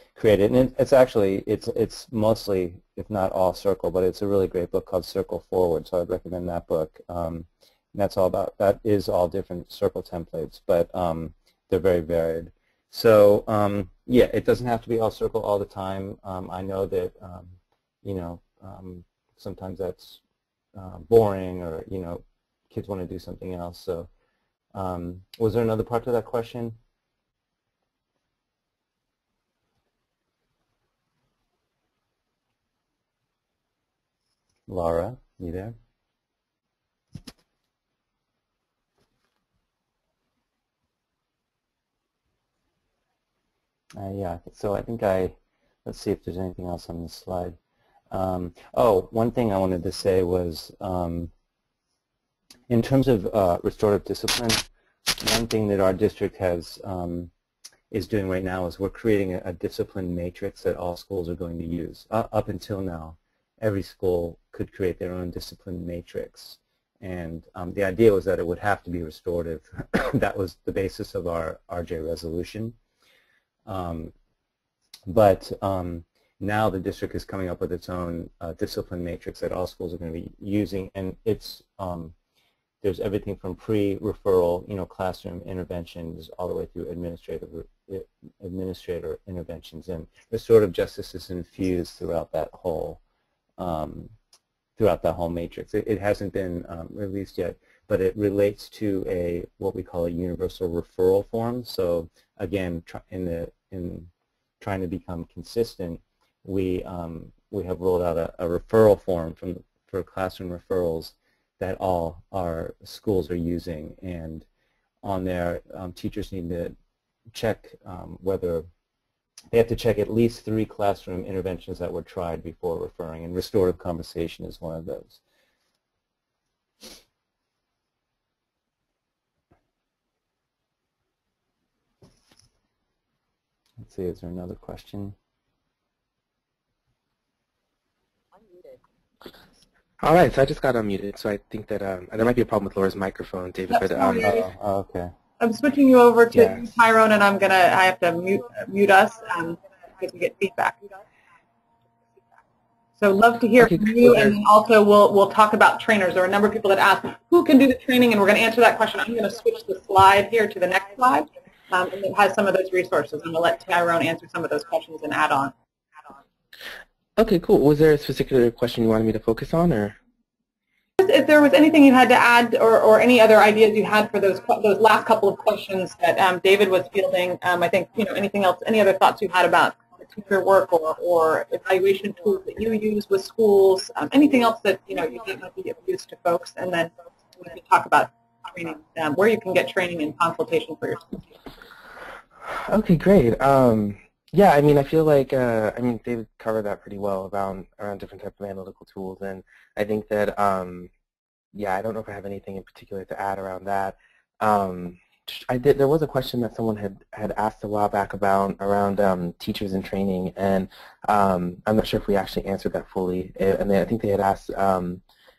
created, and it's actually it's it's mostly, if not all, Circle, but it's a really great book called Circle Forward. So I'd recommend that book. Um, and that's all about that is all different Circle templates, but um, they're very varied. So um, yeah, it doesn't have to be all Circle all the time. Um, I know that um, you know um, sometimes that's uh, boring, or you know kids want to do something else. So was there another part to that question? Laura, you there? Uh, yeah, so I think I, let's see if there's anything else on this slide. Um, oh, one thing I wanted to say was um, in terms of uh, restorative discipline, one thing that our district has um, is doing right now is we're creating a, a, discipline matrix that all schools are going to use. Uh, up until now, every school could create their own discipline matrix. And um, the idea was that it would have to be restorative. that was the basis of our RJ resolution. Um, but um, now the district is coming up with its own uh, discipline matrix that all schools are going to be using, and it's um, there's everything from pre-referral, you know, classroom interventions all the way through administrative administrator interventions, and restorative justice is infused throughout that whole um, throughout the whole matrix. It, it hasn't been um, released yet, but it relates to a what we call a universal referral form. So again, in the in trying to become consistent, we um, we have rolled out a, a referral form from for classroom referrals that all our schools are using. And on there, um, teachers need to check um, whether they have to check at least three classroom interventions that were tried before referring, and restorative conversation is one of those. Let's see, is there another question? All right, so I just got unmuted, so I think that um, there might be a problem with Laura's microphone, David. But um, oh, oh, okay. I'm switching you over to. Tyrone, and I'm gonna. I have to mute mute us um, to get feedback. So love to hear Okay, from you, and also we'll we'll talk about trainers. There are a number of people that ask who can do the training, and we're going to answer that question. I'm going to switch the slide here to the next slide, um, and it has some of those resources. I'm going to let Tyrone answer some of those questions and add on. Okay, cool. Was there a particular question you wanted me to focus on, or? If there was anything you had to add, or, or any other ideas you had for those those last couple of questions that um, David was fielding, um, I think you know anything else, any other thoughts you had about the teacher work or, or evaluation tools that you use with schools, um, anything else that you know you think might be of use to folks, and then we can talk about training, um, where you can get training and consultation for your school. Okay, great. Um, yeah, I mean, I feel like uh, I mean David covered that pretty well around around different types of analytical tools, and I think that um, yeah, I don't know if I have anything in particular to add around that. Um, I did. There was a question that someone had had asked a while back about around um, teachers in training, and um, I'm not sure if we actually answered that fully. And they, I think they had asked. Um,